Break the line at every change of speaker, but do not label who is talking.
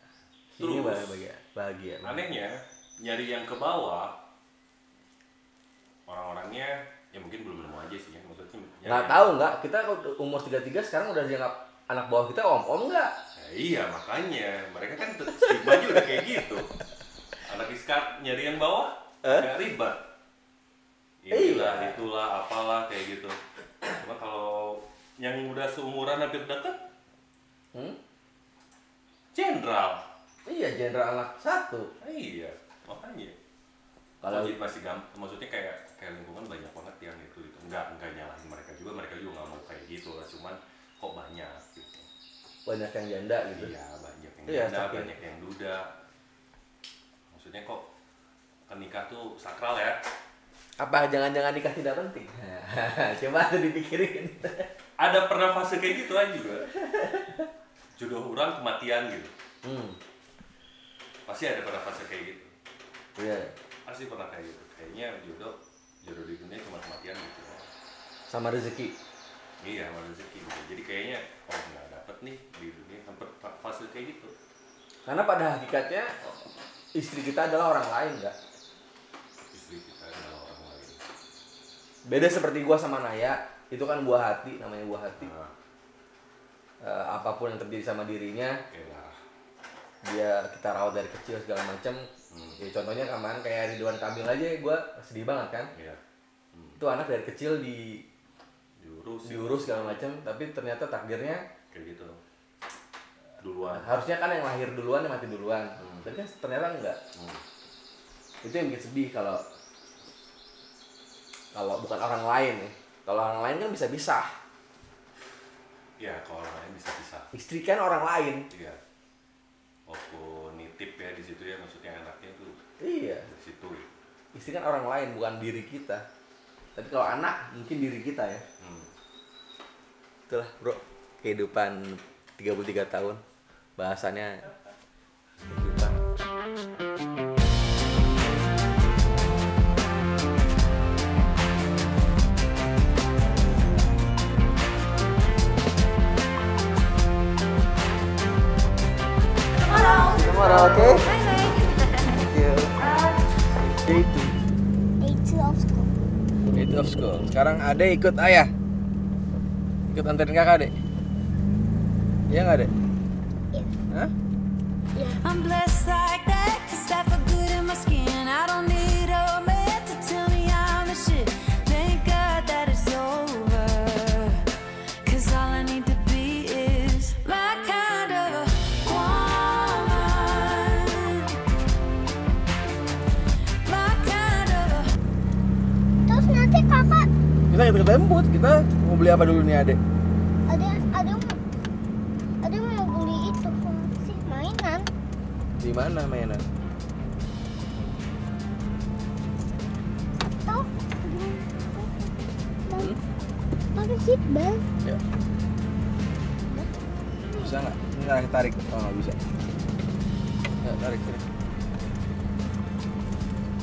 Terus.
bahagia, bahagia.
Anehnya nyari yang ke bawah orang-orangnya ya mungkin belum nemu aja sih ya maksudnya nyari
Nggak
yang-
tahu nggak? Kita umur 33 sekarang udah dianggap anak bawah kita om-om nggak?
Ya, iya makanya mereka kan tuh stigma udah kayak gitu anak iskar nyari yang bawah
Eh?
agak ribet
Iya.
inilah itulah apalah kayak gitu cuma kalau yang udah seumuran hampir deket
Hmm?
jenderal
Iya, jenderal anak satu.
iya makanya
Kalau
masih gampang maksudnya kayak kayak lingkungan banyak banget yang itu itu nggak nggak nyalahin mereka juga mereka juga nggak mau kayak gitu lah cuman kok banyak gitu
banyak yang janda gitu.
iya banyak yang
Iya,
janda banyak yang duda maksudnya kok nikah tuh sakral ya
Apa jangan-jangan nikah tidak penting? Coba tuh dipikirin.
ada pernah fase kayak gitu aja juga jodoh orang kematian gitu
hmm.
pasti ada pernah fase kayak gitu
Iya.
pasti pernah kayak gitu kayaknya jodoh jodoh di dunia cuma kematian gitu
Sama rezeki.
iya sama rezeki gitu jadi kayaknya oh nggak dapet nih di dunia fa- fase kayak gitu
Karena pada hakikatnya istri kita adalah orang lain, enggak?
istri kita adalah orang lain
Beda seperti gua sama Naya, itu kan buah hati, namanya buah hati.
nah,
Eh, apa pun yang terjadi sama dirinya,
lah
dia kita rawat dari kecil segala macam.
hmm.
Ya contohnya kemarin kayak Ridwan Kamil aja gua sedih banget kan.
iya hmm.
Itu anak dari kecil di
diurus
diurus segala macam, tapi ternyata takdirnya
kayak gitu duluan
harusnya kan yang lahir duluan yang mati duluan.
Hmm.
Tapi kan ternyata enggak.
hmm.
Itu yang bikin sedih kalau kalau bukan orang lain ya. Kalau orang lain kan bisa pisah.
ya kalau orang lain bisa bisa
Istri kan orang lain.
iya walaupun nitip ya di situ ya maksudnya anaknya tuh
Iya.
di situ
Istri kan orang lain bukan diri kita. Tapi kalau anak mungkin diri kita ya.
hmm.
Itulah, Bro. Kehidupan 33 tahun. Bahasannya kehidupan. Tomorrow, okay? Thank you. Day two.
Day two of school.
Day two of school. Sekarang Ade ikut ayah. Ikut anterin kakak, Dek. Iya nggak, Dek?
Iya.
Hah?
I'm blessed like that, cause I feel good in my skin. I don't need a man to tell me I'm the shit. Thank God that it's over. Cause all I need to be is my kind of a woman. My kind of a
Terus nanti kakak
Kita kita jemput. Kita beli apa dulu nih, Ade?
ada ada ada mau beli itu sih mainan.
Di mana mainan?
Atau
Hmm?
pakai seat belt.
Ya. Bisa nggak? Nggak tarik. Oh nggak bisa. Ya, tarik sini.